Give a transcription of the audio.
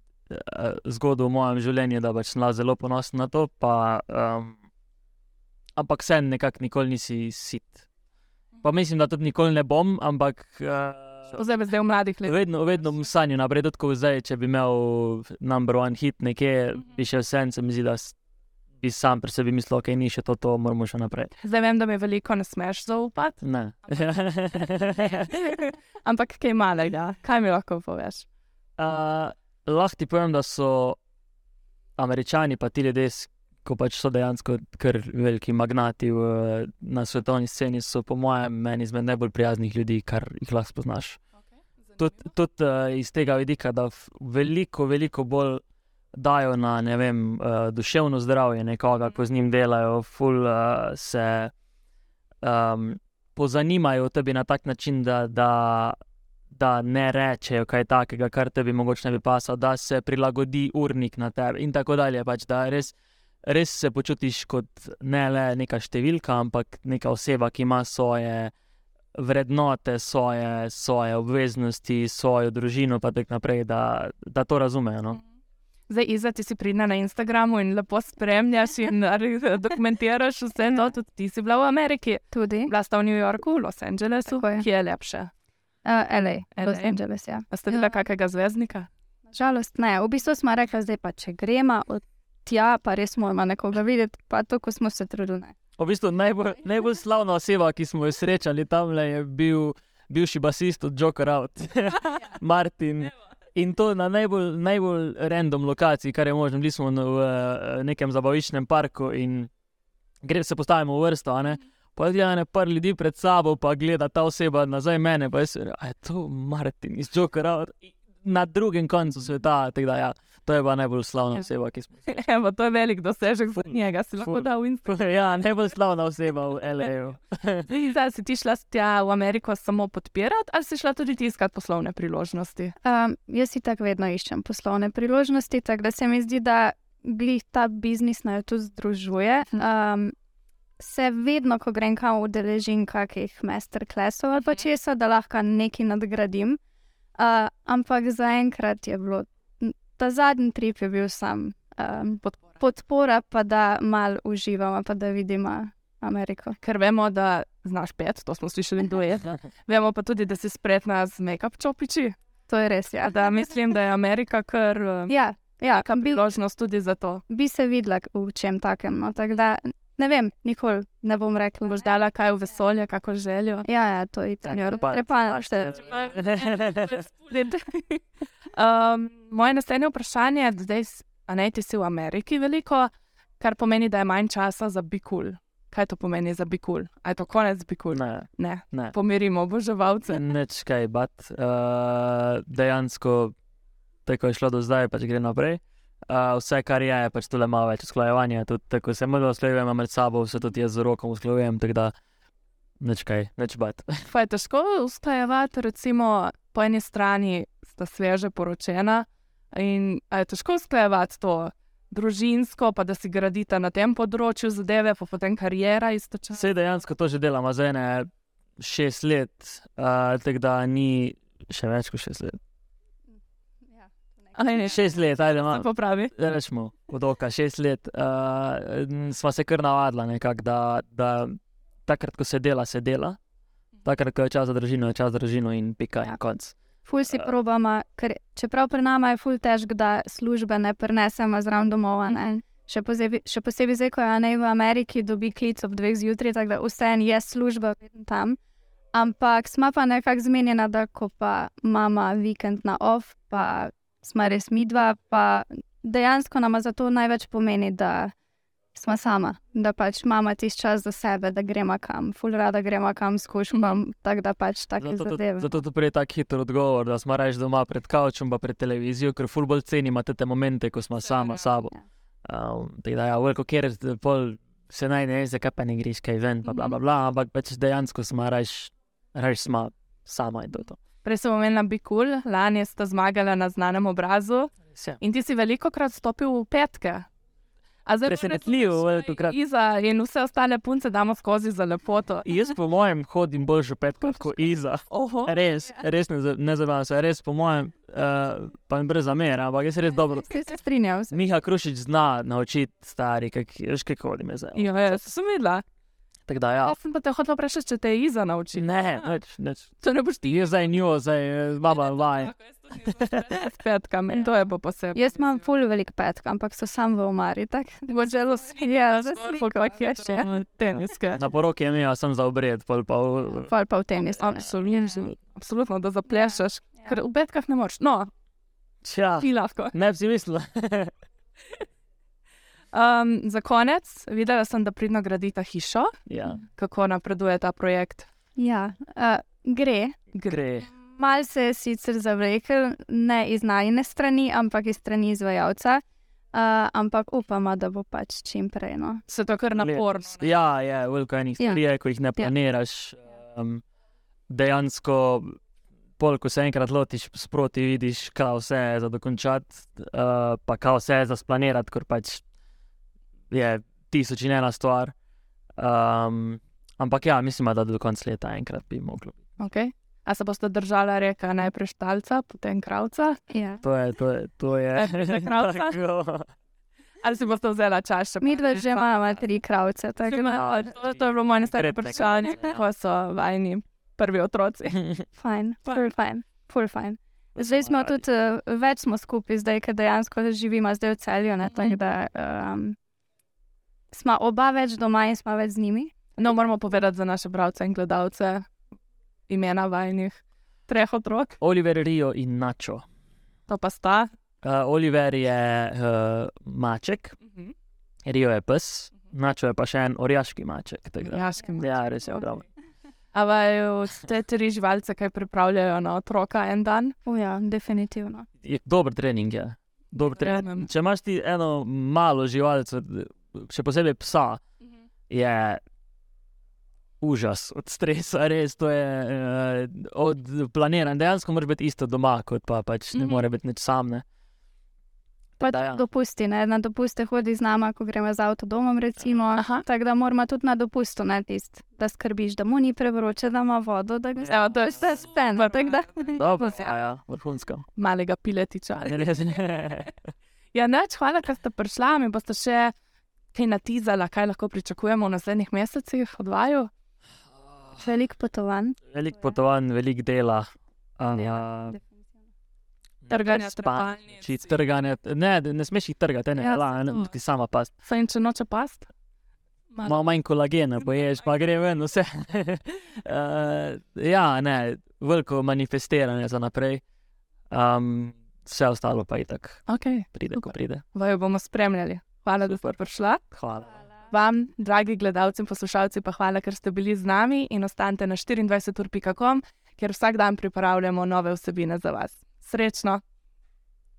zgodilo v mojem življenju, da pač sem lahko zelo ponosen na to, pa, um, ampak sen nekako nikoli nisi sit. Pa mislim, da tudi nikoli ne bom, ampak. Uh, Oziroma, zdaj v mladih letih. Vedno, vedno v sanju naprej, tudi ko zdaj, če bi imel number one hit nekje, bi še vse, se mi zdi, da s- bi sam pri sebi mislil, ok, ni še to, to moramo še naprej. Zdaj vem, da mi veliko ne smeš zaupati, Ne. ampak kaj malega. Kaj mi lahko poveš? uh, lahko ti povem, da so američani, pa ti ljudje, s- ko pač so dejansko kar veliki magnati v, na svetovni sceni, so po mojem en izmed najbolj prijaznih ljudi, kar jih lahko spoznaš. Tudi tud, uh, iz tega vidika, da f- veliko, veliko bolj dajo na ne vem, uh, duševno zdravje nekoga, ko z njim delajo, ful uh, se um, pozanimajo o tebi na tak način, da, da, da ne rečejo kaj takega, kar tebi mogoče ne bi pasalo, da se prilagodi urnik na tebe in tako dalje. Pač, da res, res se počutiš kot ne le neka številka, ampak neka oseba, ki ima svoje vrednote, svoje, svoje obveznosti, svojo družino, pa tako naprej, da, da to razumejo. No? Zdaj, Iza, ti si pridna na Instagramu in lepo spremljaš in nar- dokumentiraš vse to, tudi ti si bila v Ameriki. Tudi Bila sta v New Yorku, v Los Angelesu, Tako je. ki je lepše. uh, LA, Los LA. Angeles. Ja. A ste videla Ja. kakega zvezdnika? Žalost ne. V bistvu smo rekli, zdaj pa če gremo od tja, pa res moramo nekoga videti, pa to, ko smo se trudili. Ne. V bistvu najbolj, najbolj slavna oseba, ki smo jo srečali tam, je bil bivši basist od Joker Out, Martin. In to na najbolj, najbolj random lokaciji, kar je možno. Bili smo na- v eh, nekem zabaviščnem parku in gre, se postavimo v vrsto. a Ne? Pa gleda ne par ljudi pred sabo, pa gleda ta oseba nazaj mene. Pa jaz, a je to Martin iz Joker Out. Na drugem koncu sveta, tako da ja, to je bila najbolj slavna oseba, ki smo jo Evo, to je velik dosežek za Ful, njega, si lahko ful. dal in srečali. Ja, najbolj slavna oseba v L.A. Zdaj, si ti šla tja v Ameriko samo podpirati, ali si šla tudi ti iskat poslovne priložnosti? Um, jaz si tako vedno iščem poslovne priložnosti, tako da se mi zdi, da glih ta biznis naj jo tudi združuje. Um, se vedno, ko grem kam, udeležim kakih masterclassov ali pa česa, da lahko nekaj nadgradim. Uh, ampak zaenkrat je bilo, ta zadnji trip je bil sam um, Podpora. podpora, pa da mal uživamo, pa da vidimo Ameriko. Ker vemo, da znaš pet, to smo slišali, kdo je. Vemo pa tudi, da si spretna z make-up čopiči. To je res, ja. Ja, da mislim, da je Amerika kar eh, Ja, ja kam bil, priložnost tudi za to. bi se videla v čem takem. No, tako da, ne vem, nikoli ne bom rekla. Boš dala kaj v vesolje, kako željo. Ja, ja, to je Tako, itak. pa- Prepala ste. um, moje naslednje vprašanje je, da zdaj, s- a ne ti si v Ameriki veliko, kar pomeni, da je manj časa za bikul. Kaj to pomeni za bikul? A je to konec bikul? Ne, Ne. ne. Pomirimo oboževalce. Neč kaj, bat. Uh, dejansko, tako je šlo do zdaj, pač gre naprej. Uh, vse, kar je, je pač tole malo več usklajevanja. Tudi tako se malo usklajujemo med sabo, vse tudi jaz z rokom usklajujem, tako da neč kaj, neč bat. Pa je težko ustajevati, recimo, po eni strani sta sveže poročena in a je težko ustajevati to družinsko, pa da si gradita na tem področju zadeve, pa potem karijera istočasno. Vse dejansko to že delamo, zdaj ne šest let, uh, tako da ni še več kot šest let. Ja, Ali ne, še Šest let, ajde, se malo. popravi. rečemo, od oka šest let, uh, smo se kar navadili, nekak, da, da takrat, ko se dela, se dela. Takrat, ko je čas za družino, je čas za družino in pika in Ja. konc. Ful si probama, ker čeprav pri nama je ful težko, da službe ne prenesemo zraven domov. a Ne? Še, posebej, še posebej zdaj, ko je Anej v Ameriki, dobi klic ob dveh zjutraj, tako da vseeno je služba vedno tam. Ampak smo pa nekako zmenjena, da ko pa mama vikend na off, pa smo res midva, pa dejansko nama zato največ pomeni, da smo sama, da pač imamo tisti čas za sebe, da gremo kam, ful rada gremo kam skušam, tako da pač tako Mhm. Zato tudi- zadeve. Zato tu pride tako hiter odgovor, da smo reči doma pred kavčem, pa pred televizijo, ker ful bolj cenimo te, te momente, ko smo sama s sabo. Ja. Um, tako da, ja, veliko kjer pol se naj ne, zakaj pa ne greš kaj ven, pa bla Mhm. bla bla, ampak pač dejansko smo reči, reči smo sama in to je to. Prej sem omenila Bikul, lani sta zmagala na znanem obrazu Vse. in ti si veliko krat stopil v petke. A zdaj pa Presenetljivo, resnično velikokrat. Iza in vse ostale punce damo skozi za lepoto. Jaz, po mojem, hodim bolj že petkrat kot Iza. Oho, Res, res ne, za- ne zabavam se, res po mojem, uh, pa mi brez zamer, ampak jaz res dobro. Se, se strinjam, se Miha Krušič zna naučiti stari, kak, veš, kako hodim jaz. zdaj. jo, jaz sem videla. Tako da ja. Ja, Jaz sem pa te hotel vprašati, če te je Iza naučila. Ne, neč, neč. To ne boš ti. Ti je zdaj njo, zdaj eh, baba vaj. S petkami, in to je pa posebno. Jaz imam ful velik petek, ampak so sam v omari. Tak. Mogoče zelo ja. Ja, za sliko, kot je še teniske. Na poroki je imel, sem za obred, pol pa. v- Fal pa v tenis. Absolutno, absolutno, da zaplešeš, Ja. ker v petkah ne moreš. No, Tja, ti lahko. ne bi si mislil. Um, za konec, videla sem, da pridno gradita hišo. ja, Kako napreduje ta projekt? Ja, uh, gre. gre. Mal se je sicer zavlekel, ne iz najne strani, ampak iz strani izvajalca. Uh, ampak upamo, da bo pač čim prej. No. Se to kar naporno. ne? Ja, je veliko enih Ja. stvari, je, ko jih ne planiraš. Um, dejansko, pol, ko se enkrat lotiš sproti, vidiš, kaj vse je za dokončati, uh, pa kaj vse je za splanirati, ker pač je tisoč in ena stvar. Um, ampak ja, mislim, da do konca leta enkrat bi moglo. Okay. A se boste držala reka najprej štalca, potem kravca? Ja. To je, to je, to je. Za kravca? Tako. Ali si boste vzela čas še? Mi dva že imamo tri kravce. Tako Tako, da, da- to, to je bilo moje stare Konkretnega. vprašanje, kako so vajni prvi otroci. Fajn, Fajn. ful fajn, ful fajn. Zdaj smo tudi uh, več smo skupaj, zdaj, ker dejansko živimo zdaj v celju. Ne, tako da um, smo oba več doma in smo več z njimi. No, moramo povedati za naše bralce in gledalce imena vajnih treh otrok, Oliver Rio in Načo. to pa sta. Uh, Oliver je uh, maček, Rio je pes, načo je pa še en orjaški maček. tako da- Jaškim. Ja, res je ogromen. A vaju te tri živalce, kaj pripravljajo na otroka en dan? O ja, definitivno. Je Dober trening je. Dober trening. Verjamem. Če imaš ti eno malo živalico, še posebej psa, je užas od stresa, res to je eh, od planiran. Dejansko moraš biti isto doma, kot pa pač ne Mhm. more biti nič sam. Ne. Pa Da, ja. tudi dopusti, ne? na dopuste hodi z nami, ko gremo z avtodomom. Recimo, tako da moramo tudi na dopustu narediti, da skrbiš, da mu ni prevroče, da ima vodo, Ja, da ga Evo, to je vse vse spen. tako da- Dobro, ja, ja, vrhunsko. malega piletiča. Ja, res je. Ja, neč, hvala, da ste prišla. Mi boste še kaj natizala, kaj lahko pričakujemo v naslednjih mesecih od vaju. Veliko potovanj. Veliko potovanj, veliko dela. Um, ja, Trganja trepalnic. Či trganje, ne, ne smeš jih trgati, ne, Ja, ja, la, zato. ne, ki sama past. Saj in če noče past. Malo manj kolagena poješ, pa gre ven vse. uh, ja, ne, veliko manifestiranja za naprej. Um, vse ostalo pa je tako, Okay. pride, ko pride. Vaju bomo spremljali. Hvala, da ste prišla. Hvala. Vam, dragi gledalci in poslušalci, pa hvala, ker ste bili z nami in ostanite na 24.com, kjer vsak dan pripravljamo nove vsebine za vas. Srečno!